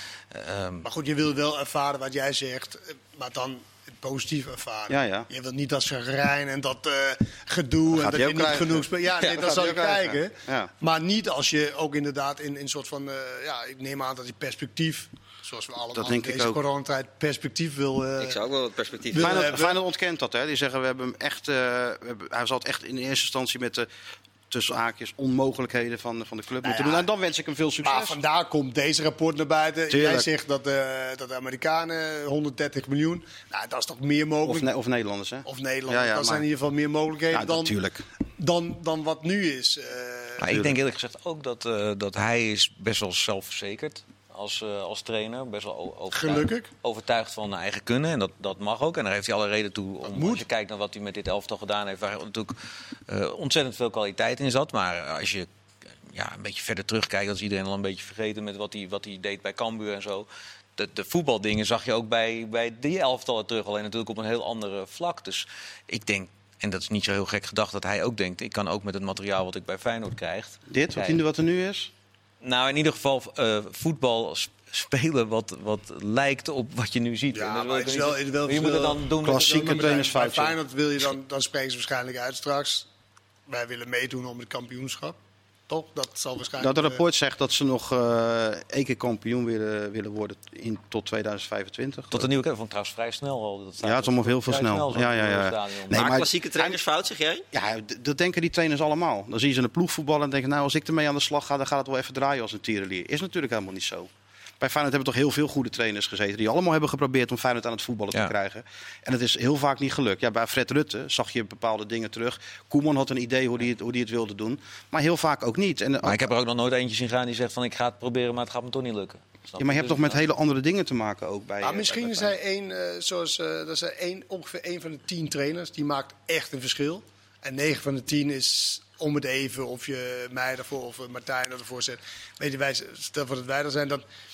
ehm, Maar goed, je wil wel ervaren wat jij zegt, maar dan het positief ervaren. Ja, ja. Je wilt niet dat gerijn en dat eh, gedoe en dat je niet krijgen. genoeg speelt. Ja, nee, Ja, dat zal je kijken. Ja. Maar niet als je ook inderdaad in een soort van, eh, ja, ik neem aan dat je perspectief, zoals we allemaal Dat denk in ik deze ook. coronatijd perspectief wil. eh, Ik zou ook wel het perspectief Wil- Feyenoord, hebben- Feyenoord ontkent dat. Hè. Die zeggen, we hebben hem echt, eh, we hebben, hij zat echt in eerste instantie met de tussen haakjes onmogelijkheden van, van de club Nou moeten ja. doen. En dan wens ik hem veel succes. Maar vandaar komt deze rapport naar buiten. Jij Tuurlijk. zegt dat, eh, dat de Amerikanen 130 miljoen, nou, dat is toch meer Of, mogelijk. Ne- of Nederlanders, hè? Of Nederland, Ja, ja, dat maar- zijn in ieder geval meer mogelijkheden Ja, dan, natuurlijk. dan, dan wat nu is. eh. Maar ik denk eerlijk gezegd ook dat, eh, dat hij is best wel zelfverzekerd als, eh, als trainer. Best wel overtuigd, Gelukkig. overtuigd van zijn eigen kunnen. En dat, dat mag ook. En daar heeft hij alle reden toe. Om, moet. als je kijkt naar wat hij met dit elftal gedaan heeft. Waar natuurlijk eh, ontzettend veel kwaliteit in zat. Maar als je eh, ja, een beetje verder terugkijkt. Dan is iedereen al een beetje vergeten met wat hij, wat hij deed bij Cambuur en zo. De, de voetbaldingen zag je ook bij, bij die elftallen terug. Alleen natuurlijk op een heel andere vlak. Dus ik denk... En dat is niet zo heel gek gedacht dat hij ook denkt. Ik kan ook met het materiaal wat ik bij Feyenoord krijg. Dit, wat, wat er nu is? Nou, in ieder geval eh, voetbal sp- spelen wat, wat lijkt op wat je nu ziet. Ja, maar het is wel, het wel je moet het dan doen. Klassieke Bij trainersfout, zeg. Feyenoord wil je dan, dan spreken ze waarschijnlijk uit straks. Wij willen meedoen om het kampioenschap. Toch? Dat zal Dat waarschijnlijk... eh, rapport zegt dat ze nog eh één keer kampioen willen, willen worden in, tot 2025. Tot een nieuwe keer. vond ik trouwens vrij snel al. Dat Ja, het is allemaal heel veel snel. Ja, ja, ja. Nee, maar, maar- klassieke trainersfout, zeg jij? Ja, dat denken die trainers allemaal. Dan zie je ze de ploeg voetballen en denken, nou, als ik ermee aan de slag ga, dan gaat het wel even draaien als een tierenlier. Is natuurlijk helemaal niet zo. Bij Feyenoord hebben toch heel veel goede trainers gezeten die allemaal hebben geprobeerd om Feyenoord aan het voetballen Ja. te krijgen. En het is heel vaak niet gelukt. Ja, bij Fred Rutte zag je bepaalde dingen terug. Koeman had een idee hoe hij het, hoe die het wilde doen, maar heel vaak ook niet. En, Maar ik heb er ook nog nooit eentje zien gaan die zegt van ik ga het proberen, maar het gaat me toch niet lukken. Ja, maar je hebt Dus, toch met nou, hele andere dingen te maken ook bij. Maar eh, misschien bij is hij één, eh, zoals, eh, dat is hij één, ongeveer één van de tien trainers. Die maakt echt een verschil. En 9 van de 10 is om het even of je mij ervoor of Martijn ervoor zet. Weet je, wij, stel voor dat wij er zijn, dan,